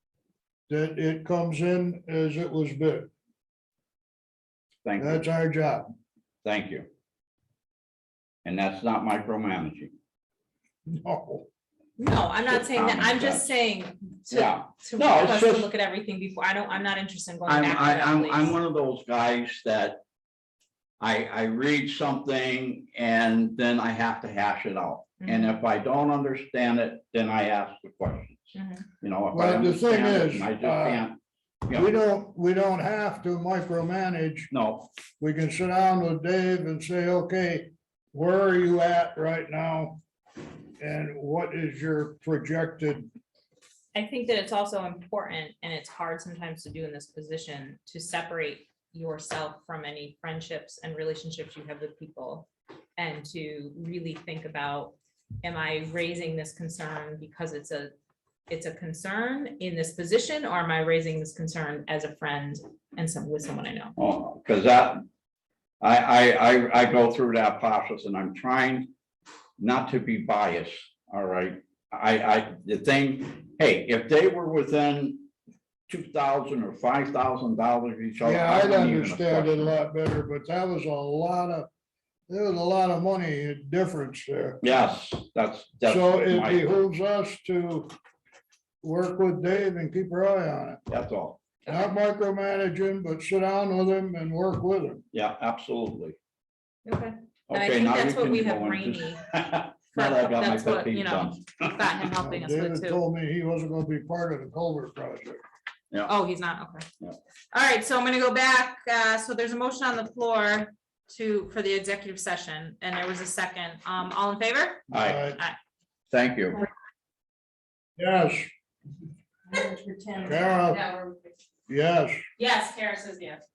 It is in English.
that it comes in as it was bid. Thank you, That's our job. thank you. And that's not micromanaging. No. No, I'm not It's saying that. common I'm just sense. saying to, Yeah, to No, it's request to just- look at everything before. I don't, I'm not interested in going I'm, back. I, to I'm, that, I'm please. one of those guys that I, I read something and then I have to hash it out. And if I don't understand it, then I ask the questions. Mhm. You know, if I Well, the thing understand is, it, and I just uh, can't, We don't, we don't have to micromanage. no, We can sit down with Dave and say, okay, where are you at right now? And what is your projected, I think that it's also important, and it's hard sometimes to do in this position, to separate yourself from any friendships and relationships you have with people. And to really think about, am I raising this concern because it's a, it's a concern in this position? Or am I raising this concern as a friend and some, with someone I know? Oh, cause that, I, I, I, I go through that process and I'm trying not to be biased, all right? I, I, the thing, hey, if they were within two thousand or five thousand dollars each other. yeah, I'd wouldn't even have understand it a questioned lot better, but that was a lot of, there was a lot of money difference there. Yes, that's, that's So it my, behooves us to work with Dave and keep our eye on it. that's all. Not micromanaging, but sit down with him and work with him. Yeah, absolutely. Okay. And I Okay, think now you that's what can we go have into- Rainey. Now for- that I got my That's pet what, peeve you know, done. we've got him helping us with David too. told me he wasn't gonna be part of the culvert project. Oh, he's not, okay. Yeah. All right, so I'm gonna go back, uh, so there's a motion on the floor to, for the executive session, and there was a second, um, all in favor? Aye, Alright. thank you. Yes, Carol, yes, Yes, Kara says yes.